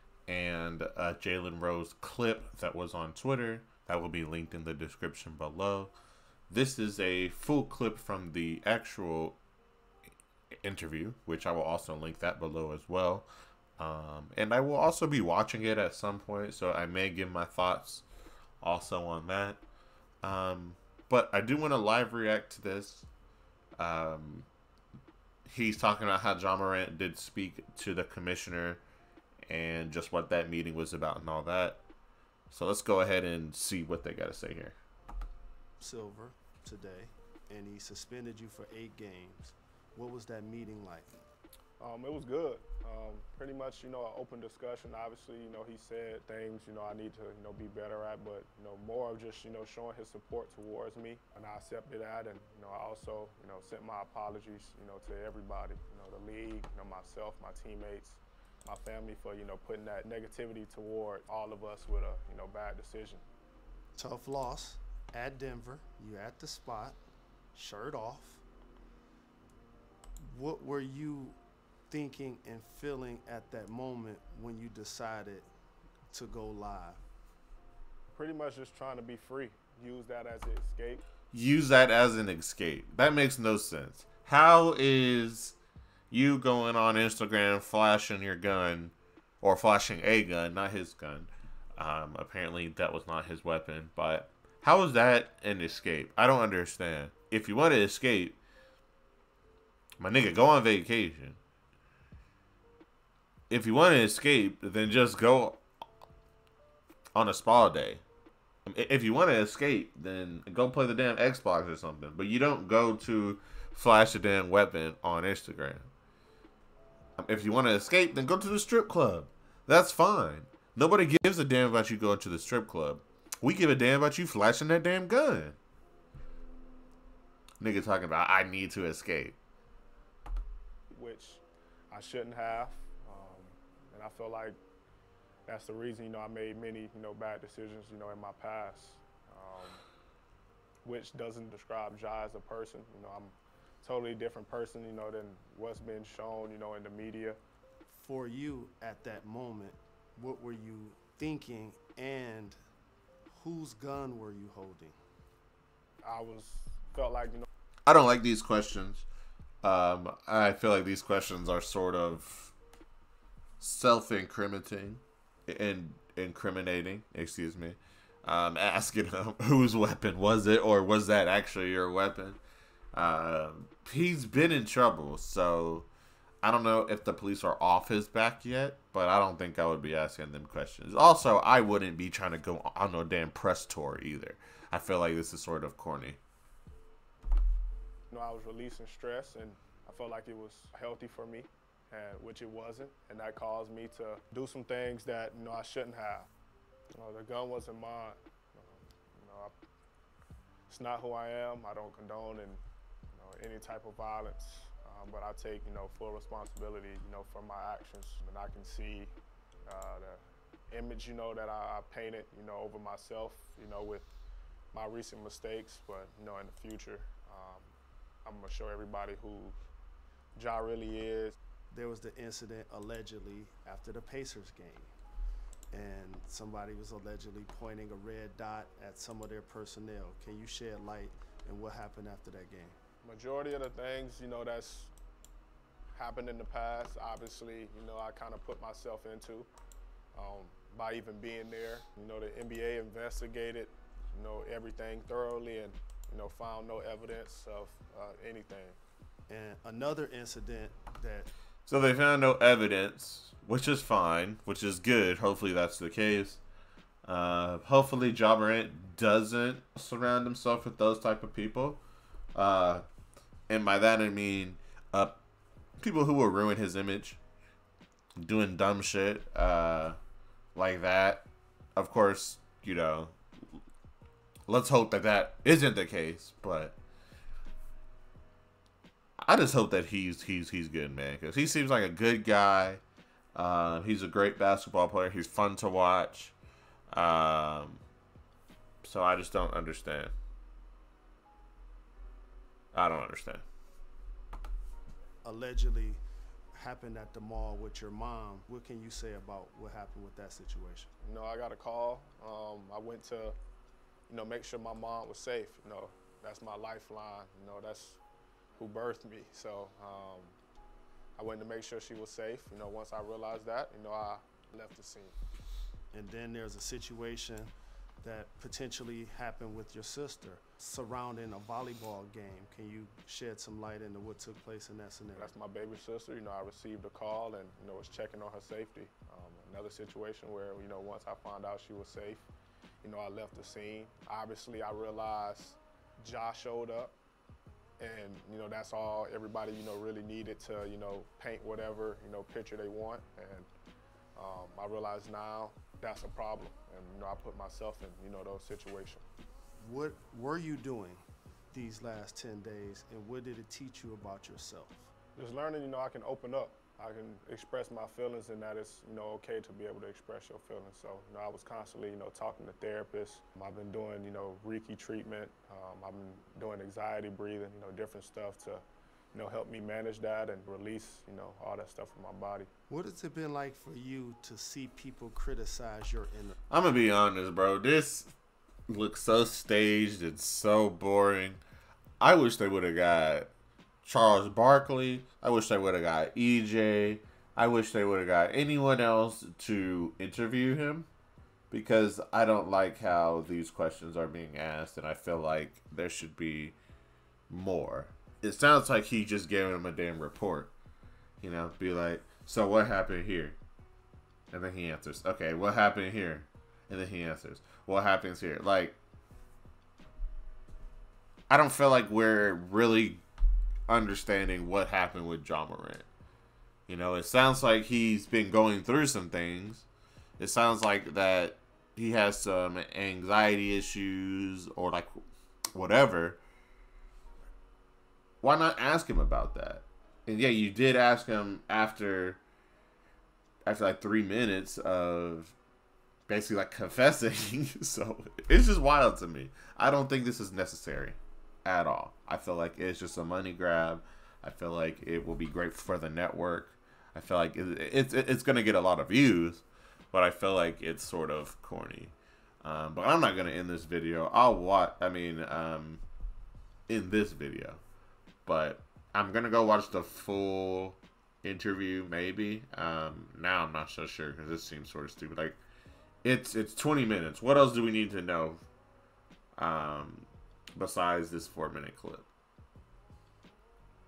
and uh, Jalen Rose clip that was on Twitter. That will be linked in the description below. This is a full clip from the actual interview, which I will also link that below as well. Um, and I will also be watching it at some point, so I may give my thoughts also on that. Um, but I do want to live react to this. Um, he's talking about how Ja Morant did speak to the commissioner and just what that meeting was about and all that. So let's go ahead and see what they got to say here. Silver today, and he suspended you for eight games. What was that meeting like? Um, it was good. Um, pretty much, you know, an open discussion. Obviously, you know, he said things, you know, I need to, you know, be better at, but, you know, more of just, you know, showing his support towards me. And I accepted that. And, you know, I also, you know, sent my apologies, you know, to everybody, you know, the league, you know, myself, my teammates, my family for, you know, putting that negativity toward all of us with a, you know, bad decision. Tough loss at Denver. You at the spot, shirt off. What were you thinking and feeling at that moment when you decided to go live? Pretty much just trying to be free. Use that as an escape. Use that as an escape. That makes no sense. How is you going on Instagram flashing your gun or flashing a gun, not his gun? Um, apparently that was not his weapon, but how is that an escape? I don't understand. If you want to escape, my nigga, go on vacation if you want to escape, then just go on a spa day. If you want to escape, then go play the damn Xbox or something. But you don't go to flash a damn weapon on Instagram. If you want to escape, then go to the strip club. That's fine. Nobody gives a damn about you going to the strip club. We give a damn about you flashing that damn gun. Nigga talking about I need to escape. Which I shouldn't have. I feel like that's the reason, you know, I made many, you know, bad decisions, you know, in my past, um, which doesn't describe Ja as a person. You know, I'm a totally different person, you know, than what's been shown, you know, in the media. For you at that moment, what were you thinking and whose gun were you holding? I was, felt like, you know. I don't like these questions. Um, I feel like these questions are sort of self-incriminating and incriminating, excuse me, um, asking him whose weapon was it or was that actually your weapon. Uh, he's been in trouble, so I don't know if the police are off his back yet, but I don't think I would be asking them questions. Also, I wouldn't be trying to go on no damn press tour either. I feel like this is sort of corny. You know, I was releasing stress, and I felt like it was healthy for me and which it wasn't, and that caused me to do some things that you know I shouldn't have. You know, the gun wasn't mine. You know, I, it's not who I am. I don't condone you know, any type of violence, um, but I take you know full responsibility you know for my actions, and I can see uh, the image you know that I, I painted you know over myself you know with my recent mistakes, but you know in the future. Um, I'm gonna show everybody who Ja really is was the incident allegedly after the Pacers game. And somebody was allegedly pointing a red dot at some of their personnel. Can you shed light on what happened after that game? Majority of the things, you know, that's happened in the past, obviously, you know, I kind of put myself into um, by even being there. You know, the NBA investigated, you know, everything thoroughly and, you know, found no evidence of uh, anything. And another incident that so they found no evidence, which is fine, which is good. Hopefully that's the case. Uh, hopefully Morant doesn't surround himself with those type of people. Uh, and by that I mean uh, people who will ruin his image, doing dumb shit uh, like that. Of course, you know, let's hope that that isn't the case, but I just hope that he's he's he's good, man, because he seems like a good guy. Uh, he's a great basketball player. He's fun to watch. Um, so I just don't understand. I don't understand. Allegedly happened at the mall with your mom. What can you say about what happened with that situation? You know, I got a call. Um, I went to, you know, make sure my mom was safe. You know, that's my lifeline. You know, that's who birthed me. So um, I went to make sure she was safe. You know, once I realized that, you know, I left the scene. And then there's a situation that potentially happened with your sister surrounding a volleyball game. Can you shed some light into what took place in that scenario? That's my baby sister. You know, I received a call and, you know, was checking on her safety. Um, another situation where, you know, once I found out she was safe, you know, I left the scene. Obviously, I realized Josh showed up and, you know, that's all everybody, you know, really needed to, you know, paint whatever, you know, picture they want. And um, I realize now that's a problem. And, you know, I put myself in, you know, those situations. What were you doing these last 10 days and what did it teach you about yourself? Just learning, you know, I can open up. I can express my feelings and that it's, you know, okay to be able to express your feelings. So, you know, I was constantly, you know, talking to therapists. I've been doing, you know, Reiki treatment. Um, I've been doing anxiety breathing, you know, different stuff to, you know, help me manage that and release, you know, all that stuff from my body. What has it been like for you to see people criticize your inner? I'm gonna be honest, bro. This looks so staged. It's so boring. I wish they would have got Charles Barkley. I wish they would have got EJ. I wish they would have got anyone else to interview him because I don't like how these questions are being asked, and I feel like there should be more. It sounds like he just gave him a damn report. You know, be like, so what happened here? And then he answers, okay, what happened here? And then he answers, what happens here? Like, I don't feel like we're really understanding what happened with Ja Morant. You know, it sounds like he's been going through some things. It sounds like that he has some anxiety issues or like whatever. Why not ask him about that? And yeah, you did ask him after after like three minutes of basically like confessing. so it's just wild to me. I don't think this is necessary at all. I feel like it's just a money grab. I feel like it will be great for the network. I feel like it, it's it's gonna get a lot of views, but I feel like it's sort of corny. Um, but I'm not gonna end this video. I'll watch. I mean, um, in this video, but I'm gonna go watch the full interview. Maybe. Um, now I'm not so sure because this seems sort of stupid. Like, it's it's 20 minutes. What else do we need to know? Um, besides this four minute clip.